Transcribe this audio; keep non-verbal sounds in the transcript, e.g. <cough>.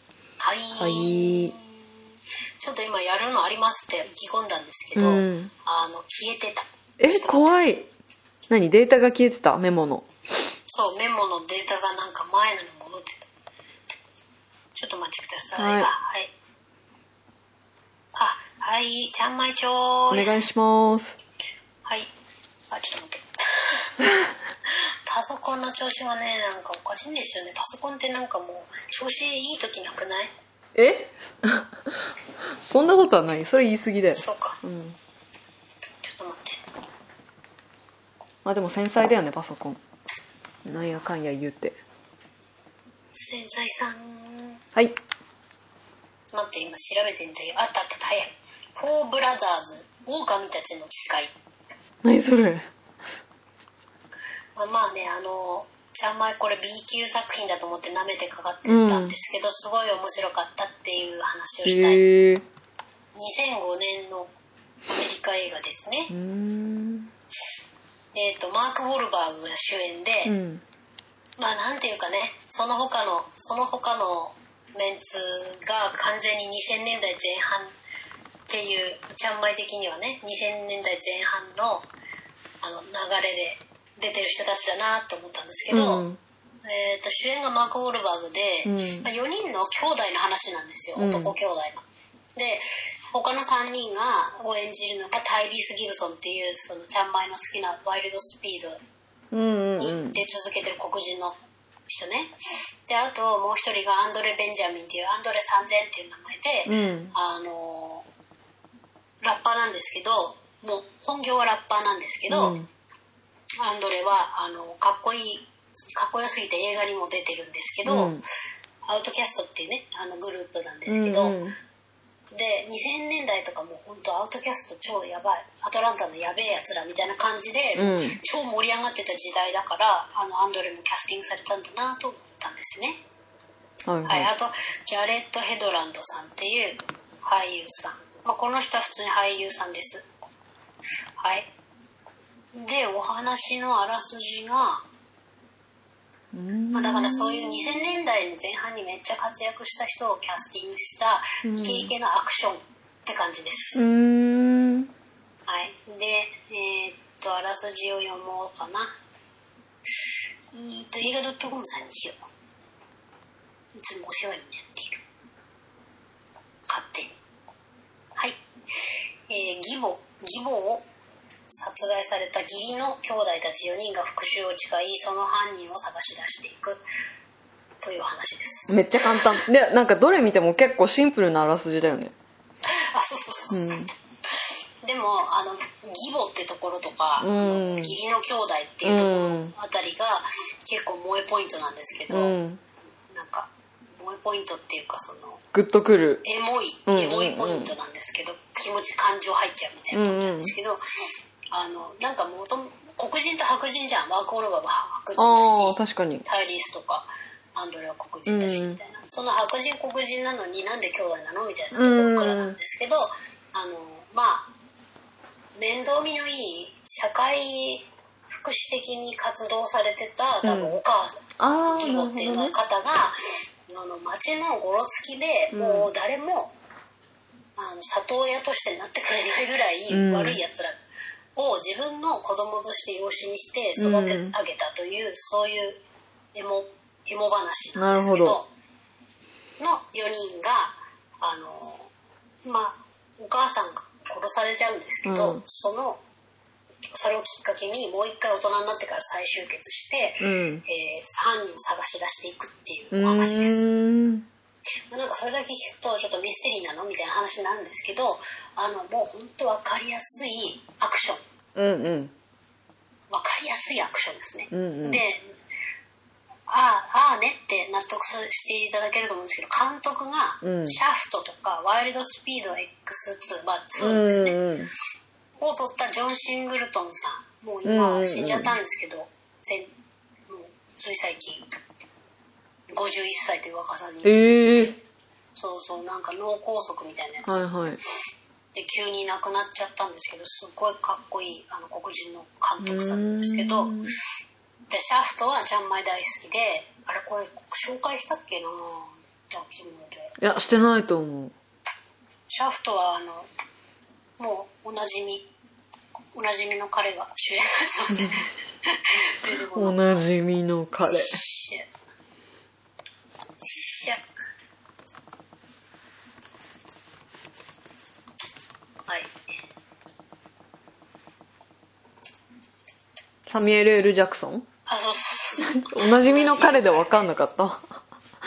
はい、はいちょっと今やるのありますって意気込んだんですけうど、んあの消えてたえ怖い何データが消えてたメモのそうメモのデータがなんか前のに戻ってたちょっとお待ちくださいはいあはいあはいちゃんまいちょーお願いしますはい。あ、ちょっと待って。 <laughs> パソコンの調子はね、なんかおかしいんですよね。パソコンってなんかもう、調子いい時なくないえ <laughs> そんなことはないそれ言い過ぎだよ、そうか。うん、ちょっと待って。まあでも繊細だよねパソコンなんやかんや言うて繊細さん。はい待って、今調べてんだよ。あったあったあった、早い。フォーブラザーズ、狼たちの誓い。何それまあ、まあね、あの、ちゃんまいこれ B 級作品だと思って舐めてかかってたんですけど、すごい面白かったっていう話をしたい。へえー2005年のアメリカ映画ですね。うーんえー、とマーク・ウォルバーグが主演で、うんまあなんていうかねその他のその他のメンツが完全に2000年代前半っていうちゃんまい的にはね2000年代前半のあの流れで出てる人たちだなと思ったんですけど、うんえー、と主演がマーク・ウォルバーグで、うんまあ、4人の兄弟の話なんですよ、うん男兄弟の。で他の3人がを演じるのがタイリース・ギブソンっていうそのちゃんまいの好きなワイルドスピードうんうんうんに出続けてる黒人の人ねであともう一人がアンドレ・ベンジャミンっていうアンドレ3000っていう名前で、うんあのーラッパーなんですけどもう本業はラッパーなんですけど、うんアンドレはあのかっこいいかっこよすぎて映画にも出てるんですけど、うんアウトキャストっていうねあのグループなんですけど、うんうんで2000年代とかもう本当アウトキャスト超やばいアトランタのやべえやつらみたいな感じで、うん超盛り上がってた時代だからあのアンドレもキャスティングされたんだなと思ったんですね、はいはい、はあとギャレット・ヘドランドさんっていう俳優さん、まあ、この人は普通に俳優さんですはいでお話のあらすじがいうんまあ、だからそういう2000年代の前半にめっちゃ活躍した人をキャスティングしたうんイケイケなアクションって感じでうす、ーんはいでえーっとあらすじを読もうかなえーっと映画 .com さんにしよういつもお世話になっている勝手にはいえー義母義母を殺害された義理の兄弟たち4人が復讐を誓いその犯人を探し出していくという話ですめっちゃ簡単でなんかどれ見ても結構シンプルなあらすじだよねあそうそうそうう、うんでもあの義母ってところとか、うん義理の兄弟っていうところあたりが結構萌えポイントなんですけど、うんなんか萌えポイントっていうかそのグッとくるエモいうんエモいポイントなんですけど、気持ち感情入っちゃうみたいな感じなんですけど、あのなんかもとも黒人と白人じゃんワークオルバーは白あ人あだし確かにタイリースとかアンドレは黒人だしうんみたいな、その白人黒人なのになんで兄弟なのみたいなところからなんですけど、あのまあ面倒見のいい社会福祉的に活動されてた多うん分お母さん、ああ規な模っるほていうどのね方が、あの町のごろつきで、うんもう誰もあの里親としてなってくれないうんぐらい悪いやつらを自分の子供として養子にして育て上げたという、そういうエモエモ話なんですけどなるほの4人があのまあお母さんが殺されちゃうんですけど、うんそのそれをきっかけにもう一回大人になってから再集結して。うんえー、犯人を探し出していくっていううお話です。ーんなんかそれだけ聞くとちょっとミステリーなのみたいな話なんですけどあのもう本当分かりやすいアクションうんうん分かりやすいアクションですね。うんうんでああああねって納得すしていただけると思うんですけど監督うがんシャフトとかワイルドスピード X2、まあ、う2んですね、うんうんを取ったジョン・シングルトンさんもううんうんう今ん死んじゃったんですけど、せんもうつい最近51歳という若さに、ええそうそうなんか脳梗塞みたいなやつ、はいはい。で急に亡くなっちゃったんですけどすっごいかっこいいあの黒人の監督さんなんですけどうーんでシャフトはジャンマイ大好きであれこれ紹介したっけなドキュメンでいや、してないと思う。シャフトはあのもうおなじみおなじみの彼が主演なんですよね出てこおないなじみの彼。シャシャはいサミュエル・ L ・ジャクソンあそうそうそうそうおなじみの彼で分かんなかった。